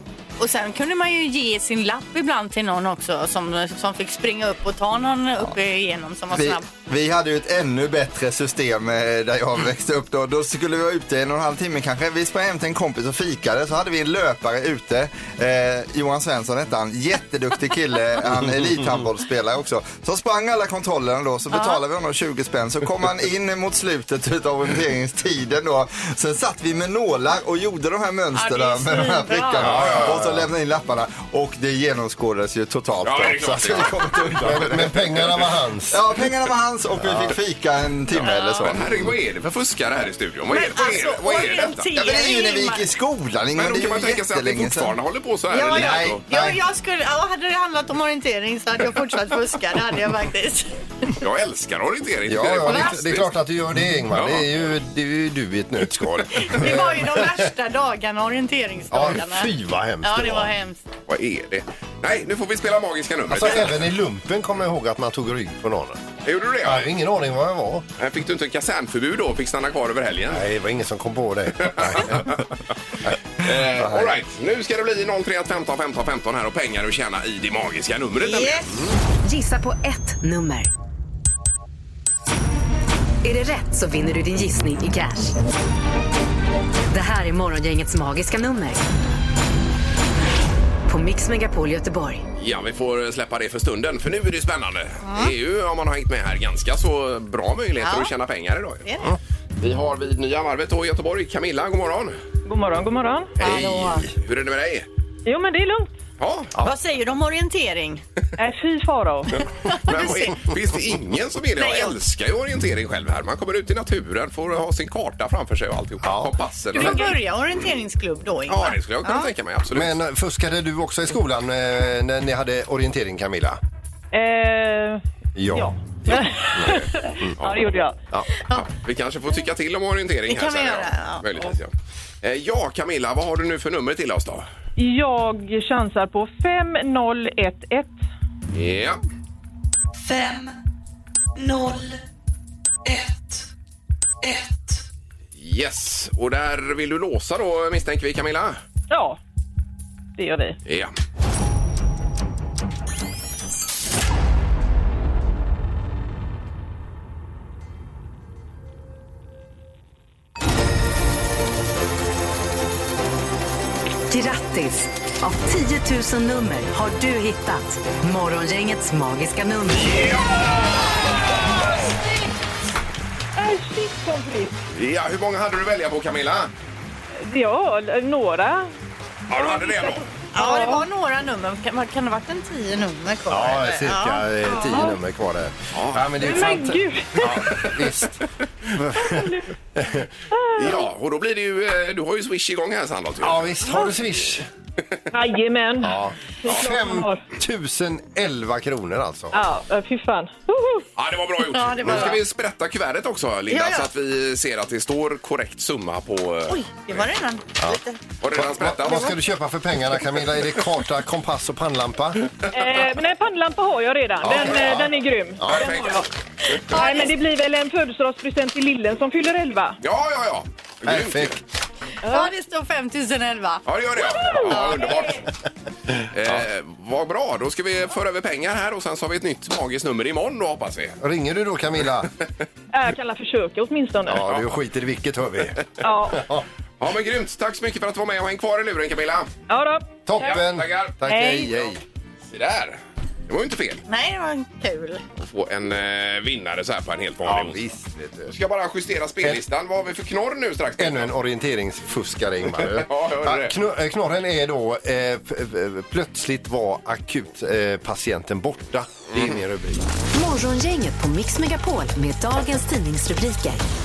Och sen kunde man ju ge sin lapp ibland till någon också som, som fick springa upp och ta någon uppe igenom som var Vi, snabb. vi hade ju ett ännu bättre system eh, där jag växte upp då. Då skulle vi vara ute en och en halv timme kanske. Vi sprang hem till en kompis och fikade. Så hade vi en löpare ute. Eh, Johan Svensson hette han. Jätteduktig kille. Han är elithandbollsspelare också. Så sprang alla kontrollerna då. Så betalade vi honom 20 spänn. Så kom han in mot slutet av orienteringstiden då. Sen satt vi med nålar och gjorde de här mönstren Ja, det är med de här svinbra. prickarna. Och så lämnade in lapparna. Och det genomskådades ju totalt. Ja, då. det är klart. Så att vi kom inte undan med det. Men pengarna var hans. Ja, pengarna var hans och vi fick fika en timme eller så. Men herregud, vad är det för fuskare här i studion? Vad är, Men vad är, alltså, vad är detta? orientering. Ja, men det är ju när vi gick i skolan, Ingmar. Men då Det kan är man ju tänka sig att vi jättelänge sedan. fortfarande håller på så här. Ja, eller? ja. Nej. Jag, jag skulle, ja, hade det handlat om orientering så hade jag fortsatt fuska. Det hade jag faktiskt. Jag älskar orientering. Ja, tycker ja jag är det, det är klart att du gör det Ingmar. Ja. Det är ju, det är ju du i ett nötskal. Det var ju de värsta dagarna, Ja, orienteringsdagarna. fy vad hemskt Ja, det var hemskt. Vad är det? Nej, nu får vi spela magiska numret. Alltså även i lumpen kommer jag ihåg att man tog rygg på någon. Gjorde du det? Jag har ju ingen aning vad jag var. Här Fick du inte kasernförbud då? Fick stanna kvar över helgen? Nej, det var ingen som kom på det. Eh, all right. Nu ska det bli 031 15 15 15 här och pengar att tjäna i det magiska numret. nämligen. Yes. Gissa på ett nummer. Är det rätt så vinner du din gissning i cash. Det här är Morgongängets magiska nummer. På Mix Megapol Göteborg. Ja, vi får släppa det för stunden, för nu är det spännande. Det är ju, om man har hängt med här, ganska så bra möjligheter Ja. att tjäna pengar idag. Det är det. Mm. Vi har vid Nya Varvet då i Göteborg. Camilla, god morgon. God morgon, god morgon. Hallå. Hur är det med dig? Jo, men det är lugnt. Ja, Vad säger du om orientering? Nej, fy farao. men vad är, finns det ingen som vill det? Jag Nej. älskar ju orientering själv här. Man kommer ut i naturen, får ha sin karta framför sig och alltihopa. Kompassen. Du och får den- börja orienteringsklubb då, Ingmar. Ja, det skulle jag kunna tänka mig, absolut. Men eh, fuskade du också i skolan eh, när ni hade orientering Camilla? Eh, ja. ja, det gjorde jag. Ja. Vi kanske får tycka till om orientering Det här kan vi sen, göra, ja. Möjligtvis, ja. Eh, Ja, Camilla, vad har du nu för nummer till oss då? Jag chansar på 5011. Ja, fem noll ett ett yes. Och där vill du låsa då misstänker vi Camilla? Ja, det gör vi. Ja. Grattis! Av 10 000 nummer har du hittat Morgongängets magiska nummer. Nej, Äh, shit som fritt. ja, hur många hade du att välja på Camilla? Ja, l- några. Ja, du hade det då. Ja, det var några nummer. Kan, kan det ha varit en tio nummer kvar? Ja, eller? cirka Ja. eh, tio nummer kvar där. Ja, men det är Men fantastiskt. gud! Visst. Ja, och då blir det ju, eh, du har ju Swish igång här Sandholt. ju. Ja, visst. Har du Swish? Jajamän. Ja. Ja. 5 011 kronor alltså. Ja, eh, fy fan. Woho! Ja, det var bra gjort. Ja, det var nu ska bra. vi sprätta kuvertet också Linda Ja, ja. så att vi ser att det står korrekt summa på... eh, Oj, det var redan lite. Har du redan Va, sprättat? vad ska du köpa för pengarna Camilla? Är det karta, kompass och pannlampa? Eh, men en pannlampa har jag redan. Den, okej, eh, ja. den är grym. Ja, perfekt. Nej, men det blir väl en födelsedagspresent till lillen som fyller 11. Ja, ja, ja. Grymt. Perfekt. Ja, det står 5011. Ja, det gör det. ja. Ja, underbart. Eh, vad bra, då ska vi föra över pengar här och sen så har vi ett nytt magiskt nummer imorgon då hoppas vi. Ringer du då Camilla? Eh, Jag kan alla försöka åtminstone. Ja, du skiter i vilket hör vi. Ja. Ja, Ja, men grymt. Tack så mycket för att du var med och häng kvar i luren Camilla. Ja då. Toppen! Tackar. Tack, Hej. hej, hej. Se där. Det var ju inte fel Nej, det var kul. att få en eh, vinnare så här på en helt Ja, vanlig onsdag. visst, vet du. Jag ska bara justera spellistan. Vad har vi för knorr nu strax? Ännu en orienteringsfuskare, Ingmar. Ja, jag hörde det. kno- eh, knorren är då eh, p- p- plötsligt var akutpatienten borta. Det Mm. är min rubrik. Morgongänget på Mix Megapol med dagens tidningsrubriker.